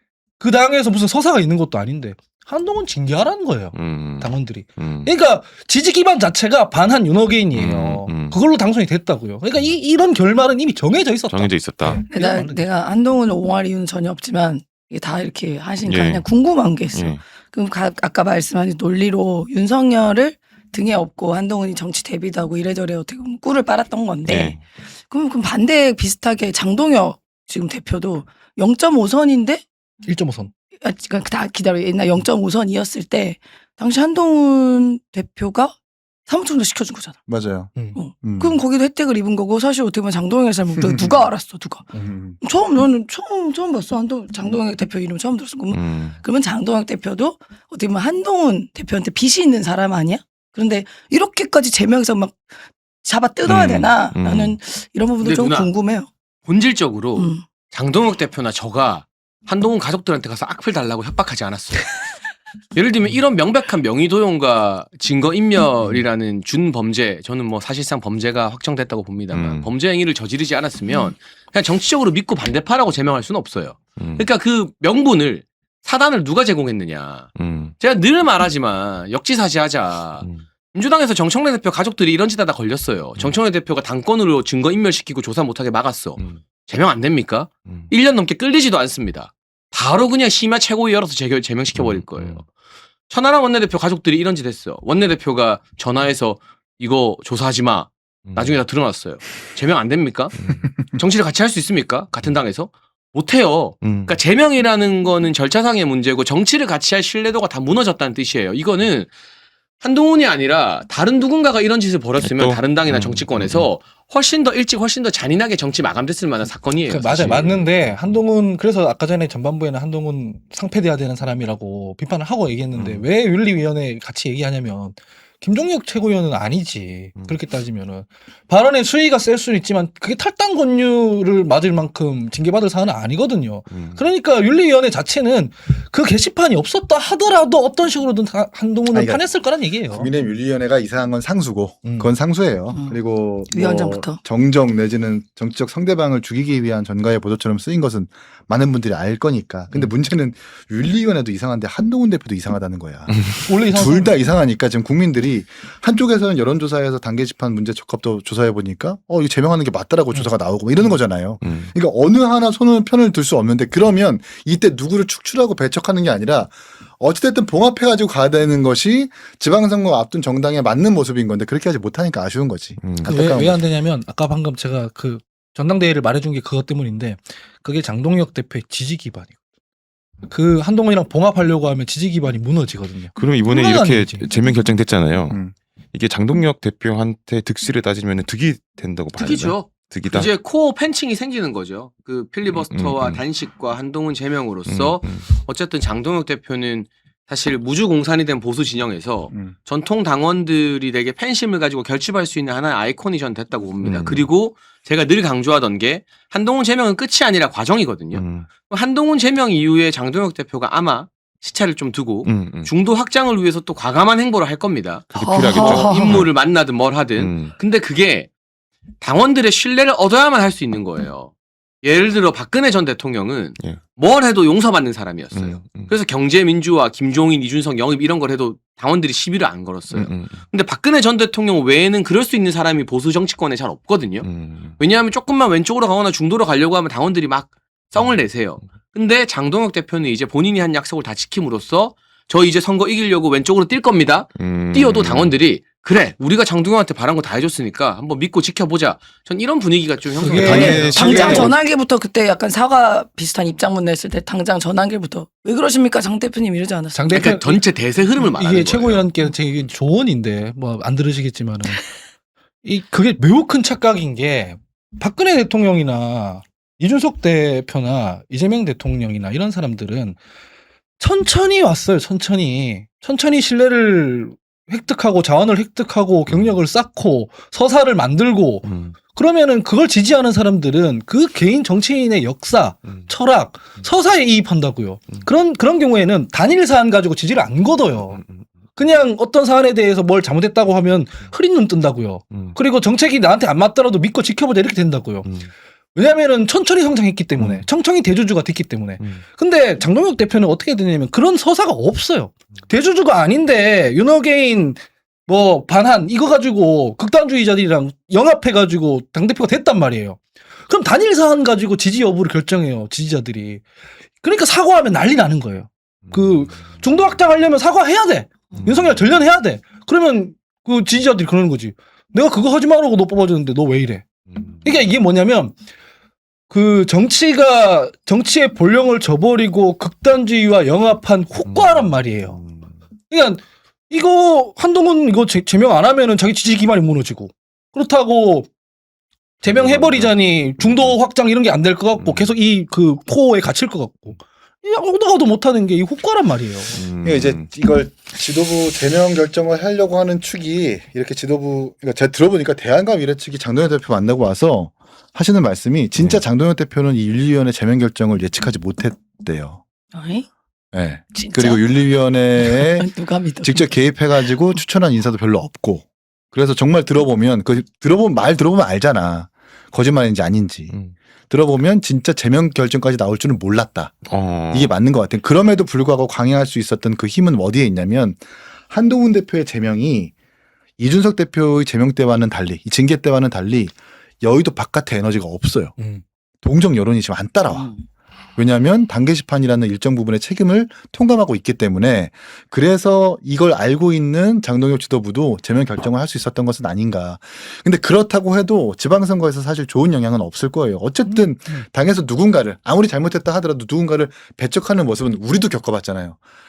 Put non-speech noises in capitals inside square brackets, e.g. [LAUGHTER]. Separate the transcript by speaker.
Speaker 1: 그 당에서 무슨 서사가 있는 것도 아닌데 한동훈 징계하라는 거예요.
Speaker 2: 음.
Speaker 1: 당원들이.
Speaker 2: 음.
Speaker 1: 그러니까 지지 기반 자체가 반한 윤호개인이에요.
Speaker 2: 음, 음.
Speaker 1: 그걸로 당선이 됐다고요. 그러니까 이, 이런 결말은 이미 정해져 있었다.
Speaker 2: 정해져 있었다.
Speaker 1: 네.
Speaker 3: 나,
Speaker 1: 이건
Speaker 3: 내가 한동훈 옹알 이유는 전혀 없지만 이게 다 이렇게 하시니까
Speaker 2: 예.
Speaker 3: 그냥 궁금한 게 있어.
Speaker 2: 예.
Speaker 3: 요 그럼 가- 아까 말씀하신 논리로 윤석열을 등에 업고 한동훈이 정치 데뷔도 하고 이래저래 어떻게 보면 꿀을 빨았던 건데
Speaker 2: 예.
Speaker 3: 그럼 그럼 반대 비슷하게 장동혁 지금 대표도 0.5선인데
Speaker 1: 1.5선.
Speaker 3: 아, 그러니까 다 기다려 옛날 0.5선이었을 때 당시 한동훈 대표가 사무총장 시켜준 거잖아.
Speaker 4: 맞아요.
Speaker 1: 음.
Speaker 3: 어.
Speaker 4: 음.
Speaker 3: 그럼 거기도 혜택을 입은 거고 사실 어떻게 보면 장동혁의 삶을
Speaker 4: 음.
Speaker 3: 누가 알았어 누가
Speaker 4: 음.
Speaker 3: 처음 너는 처음 처음 봤어 한동 장동혁 대표 이름 처음 들었어 그러면
Speaker 2: 음.
Speaker 3: 그러면 장동혁 대표도 어떻게 보면 한동훈 대표한테 빚이 있는 사람 아니야? 그런데 이렇게까지 제명해서 막 잡아 뜯어야
Speaker 2: 음,
Speaker 3: 되나?
Speaker 2: 음.
Speaker 3: 나는 이런 부분도
Speaker 5: 근데
Speaker 3: 좀
Speaker 5: 누나,
Speaker 3: 궁금해요.
Speaker 5: 본질적으로
Speaker 3: 음.
Speaker 5: 장동혁 대표나 저가 한동훈 가족들한테 가서 악플 달라고 협박하지 않았어요. [LAUGHS] 예를 들면 이런 명백한 명의 도용과 증거 인멸이라는 준 범죄 저는 뭐 사실상 범죄가 확정됐다고 봅니다만
Speaker 2: 음.
Speaker 5: 범죄 행위를 저지르지 않았으면 그냥 정치적으로 믿고 반대파라고 제명할 수는 없어요.
Speaker 2: 음.
Speaker 5: 그러니까 그 명분을 사단을 누가 제공했느냐.
Speaker 2: 음.
Speaker 5: 제가 늘 말하지만 역지사지하자.
Speaker 2: 음.
Speaker 5: 민주당에서 정청래 대표 가족들이 이런 짓 하다 걸렸어요. 정청래 대표가 당권으로 증거 인멸시키고 조사 못하게 막았어.
Speaker 2: 음.
Speaker 5: 제명 안 됩니까?
Speaker 2: 음.
Speaker 5: 1년 넘게 끌리지도 않습니다. 바로 그냥 심야 최고위 열어서 제- 제명시켜버릴
Speaker 2: 음,
Speaker 5: 거예요.
Speaker 2: 음.
Speaker 5: 천하람 원내대표 가족들이 이런 짓 했어. 원내대표가 전화해서 이거 조사하지 마.
Speaker 2: 음.
Speaker 5: 나중에 다 드러났어요. 제명 안 됩니까?
Speaker 2: 음. [LAUGHS]
Speaker 5: 정치를 같이 할 수 있습니까? 같은 당에서? 못해요.
Speaker 2: 음.
Speaker 5: 그러니까 제명이라는 거는 절차상의 문제고 정치를 같이 할 신뢰도가 다 무너졌다는 뜻이에요. 이거는 한동훈이 아니라 다른 누군가가 이런 짓을 벌였으면
Speaker 2: 또?
Speaker 5: 다른 당이나
Speaker 2: 음,
Speaker 5: 정치권에서 훨씬 더 일찍 훨씬 더 잔인하게 정치 마감됐을 만한 사건이에요.
Speaker 1: 그 맞아요.
Speaker 5: 사실.
Speaker 1: 맞는데 한동훈 그래서 아까 전에 전반부에는 한동훈 상패돼야 되는 사람이라고 비판을 하고 얘기했는데
Speaker 2: 음.
Speaker 1: 왜 윤리위원회 같이 얘기하냐면 김종혁 최고위원은 아니지.
Speaker 2: 음.
Speaker 1: 그렇게 따지면은 발언의 수위가 셀 수는 있지만 그게 탈당 권유를 맞을 만큼 징계받을 사안은 아니거든요.
Speaker 2: 음.
Speaker 1: 그러니까 윤리위원회 자체는 그 게시판이 없었다 하더라도 어떤 식으로든 다 한동훈을
Speaker 4: 아니, 그러니까
Speaker 1: 파냈을 거란 얘기예요.
Speaker 4: 국민의힘 윤리위원회가 이상한 건 상수고
Speaker 1: 음.
Speaker 4: 그건 상수예요.
Speaker 3: 음.
Speaker 4: 그리고
Speaker 3: 위원장부터.
Speaker 4: 뭐 정정 내지는 정치적 상대방을 죽이기 위한 전가의 보도처럼 쓰인 것은 많은 분들이 알 거니까. 근데
Speaker 1: 음.
Speaker 4: 문제는 윤리위원회도 이상한데 한동훈 대표도 이상하다는 거야. [LAUGHS]
Speaker 1: 원래 이상한
Speaker 4: 둘다 이상하니까 지금 국민들이 한쪽에서는 여론조사에서 단계집한 문제 적합도 조사해 보니까 어 이거 제명하는 게 맞다라고 조사가 나오고 뭐 이러는 거잖아요.
Speaker 2: 음.
Speaker 4: 그러니까 어느 하나 손을 편을 들 수 없는데 그러면 이때 누구를 축출하고 배척하는 게 아니라 어찌됐든 봉합해가지고 가야 되는 것이 지방선거 앞둔 정당에 맞는 모습인 건데 그렇게 하지 못하니까 아쉬운 거지.
Speaker 2: 음.
Speaker 4: 안타까운
Speaker 1: 왜안 되냐면 아까 방금 제가 그 전당대회를 말해준 게 그것 때문인데 그게 장동혁 대표의 지지 기반이에요. 그 한동훈이랑 봉합하려고 하면 지지 기반이 무너지거든요.
Speaker 2: 그럼 이번에
Speaker 1: 그건
Speaker 2: 이렇게
Speaker 1: 아니지.
Speaker 2: 제명 결정됐잖아요.
Speaker 4: 음.
Speaker 2: 이게 장동혁 대표한테 득실을 따지면 득이 된다고 봐야 되나요?
Speaker 5: 특이죠.
Speaker 2: 득이다.
Speaker 5: 이제 코어 팬칭이 생기는 거죠. 그 필리버스터와
Speaker 2: 음, 음, 음.
Speaker 5: 단식과 한동훈 제명으로서
Speaker 2: 음, 음.
Speaker 5: 어쨌든 장동혁 대표는 사실 무주공산이 된 보수 진영에서
Speaker 4: 음.
Speaker 5: 전통 당원들이 되게 팬심을 가지고 결집할 수 있는 하나의 아이콘이 전 됐다고 봅니다.
Speaker 2: 음.
Speaker 5: 그리고 제가 늘 강조하던 게 한동훈 제명은 끝이 아니라 과정이거든요.
Speaker 2: 음,
Speaker 5: 한동훈 제명 이후에 장동혁 대표가 아마 시차를 좀 두고
Speaker 2: 음, 음.
Speaker 5: 중도 확장을 위해서 또 과감한 행보를 할 겁니다.
Speaker 2: 그게 필요하겠죠.
Speaker 3: 아하.
Speaker 5: 인물을 만나든 뭘 하든.
Speaker 2: 음.
Speaker 5: 근데 그게 당원들의 신뢰를 얻어야만 할 수 있는 거예요. 예를 들어 박근혜 전 대통령은
Speaker 2: 예.
Speaker 5: 뭘 해도 용서받는 사람이었어요.
Speaker 2: 음, 음.
Speaker 5: 그래서 경제민주화, 김종인, 이준석 영입 이런 걸 해도 당원들이 시비를 안 걸었어요.
Speaker 2: 음, 음,
Speaker 5: 근데 박근혜 전 대통령 외에는 그럴 수 있는 사람이 보수 정치권에 잘 없거든요.
Speaker 2: 음.
Speaker 5: 왜냐하면 조금만 왼쪽으로 가거나 중도로 가려고 하면 당원들이 막 썽을 내세요. 근데 장동혁 대표는 이제 본인이 한 약속을 다 지킴으로써 저 이제 선거 이기려고 왼쪽으로 뛸 겁니다.
Speaker 2: 음.
Speaker 5: 뛰어도 당원들이 그래 우리가 장동혁한테 바란 거 다 해줬으니까 한번 믿고 지켜보자. 전 이런 분위기가 좀 형성이
Speaker 1: 그게-
Speaker 4: 아니.
Speaker 3: 당장 전환기부터 그때 약간 사과 비슷한 입장문 냈을 때 당장 전환기부터 왜 그러십니까 장 대표님 이러지 않았어요?
Speaker 1: 장 대표
Speaker 5: 그러니까 전체 대세 흐름을 말하는
Speaker 1: 이게
Speaker 5: 거예요.
Speaker 1: 최고위원께서 제 조언인데 뭐 안 들으시겠지만은 이 그게 매우 큰 착각인 게 박근혜 대통령이나 이준석 대표나 이재명 대통령이나 이런 사람들은 천천히 왔어요. 천천히 천천히 신뢰를 획득하고 자원을 획득하고 경력을 쌓고 서사를 만들고
Speaker 2: 음,
Speaker 1: 그러면은 그걸 지지하는 사람들은 그 개인 정치인의 역사,
Speaker 2: 음.
Speaker 1: 철학, 서사에 이입한다고요.
Speaker 2: 음.
Speaker 1: 그런 그런 경우에는 단일 사안 가지고 지지를 안 걷어요.
Speaker 2: 음, 음,
Speaker 1: 그냥 어떤 사안에 대해서 뭘 잘못했다고 하면 흐린 눈 뜬다고요.
Speaker 2: 음.
Speaker 1: 그리고 정책이 나한테 안 맞더라도 믿고 지켜보자 이렇게 된다고요.
Speaker 2: 음,
Speaker 1: 왜냐하면은 천천히 성장했기 때문에,
Speaker 2: 음.
Speaker 1: 천천히 대주주가 됐기 때문에.
Speaker 2: 음.
Speaker 1: 근데 장동혁 대표는 어떻게 되냐면 그런 서사가 없어요. 대주주가 아닌데 윤어게인 뭐 반한 이거 가지고 극단주의자들이랑 영합해 가지고 당 대표가 됐단 말이에요. 그럼 단일 사안 가지고 지지 여부를 결정해요 지지자들이. 그러니까 사과하면 난리 나는 거예요. 그 중도 확장하려면 사과해야 돼.
Speaker 2: 음.
Speaker 1: 윤석열 전련해야 돼. 그러면 그 지지자들이 그러는 거지. 내가 그거 하지 말라고 너 뽑아줬는데 너 왜 이래?
Speaker 2: 음.
Speaker 1: 그러니까 이게 뭐냐면 그 정치가 정치의 본령을 저버리고 극단주의와 영합한 효과란 말이에요.
Speaker 2: 음.
Speaker 1: 그러니까 이거 한동훈 이거 제, 제명 안 하면은 자기 지지 기반이 무너지고 그렇다고 제명 해버리자니 중도 확장 이런 게 안 될 것 같고
Speaker 2: 음.
Speaker 1: 계속 이 그 코어에 갇힐 것 같고 이 아무도 못하는 게이 효과란 말이에요.
Speaker 2: 음.
Speaker 4: 이제 이걸 지도부 제명 결정을 하려고 하는 축이 이렇게 지도부 그러니까 제가 들어보니까 대한감 미래 측이 장동현 대표 만나고 와서 하시는 말씀이 진짜
Speaker 2: 네.
Speaker 4: 장동현 대표는 이 윤리위원회 제명 결정을 예측하지 못했대요.
Speaker 3: 어이?
Speaker 4: 네.
Speaker 3: 진짜?
Speaker 4: 그리고 윤리위원회에 [LAUGHS]
Speaker 3: 누가 믿어?
Speaker 4: 직접 개입해가지고 추천한 인사도 별로 없고 그래서 정말 들어보면 그 들어보면 말 들어보면 알잖아 거짓말인지 아닌지
Speaker 2: 음.
Speaker 4: 들어보면 진짜 제명 결정까지 나올 줄은 몰랐다.
Speaker 2: 어.
Speaker 4: 이게 맞는 것 같아요. 그럼에도 불구하고 강행할 수 있었던 그 힘은 어디에 있냐면 한동훈 대표의 제명이 이준석 대표의 제명 때와는 달리 이 징계 때와는 달리 여의도 바깥에 에너지가 없어요.
Speaker 1: 음.
Speaker 4: 동정 여론이 지금 안 따라와.
Speaker 3: 음.
Speaker 4: 왜냐하면 단계 시판이라는 일정 부분의 책임을 통감하고 있기 때문에 그래서 이걸 알고 있는 장동혁 지도부도 제명 결정을 할 수 있었던 것은 아닌가. 근데 그렇다고 해도 지방선거에서 사실 좋은 영향은 없을 거예요. 어쨌든
Speaker 1: 음.
Speaker 4: 당에서 누군가를 아무리 잘못했다 하더라도 누군가를 배척하는 모습은 우리도 겪어봤잖아요.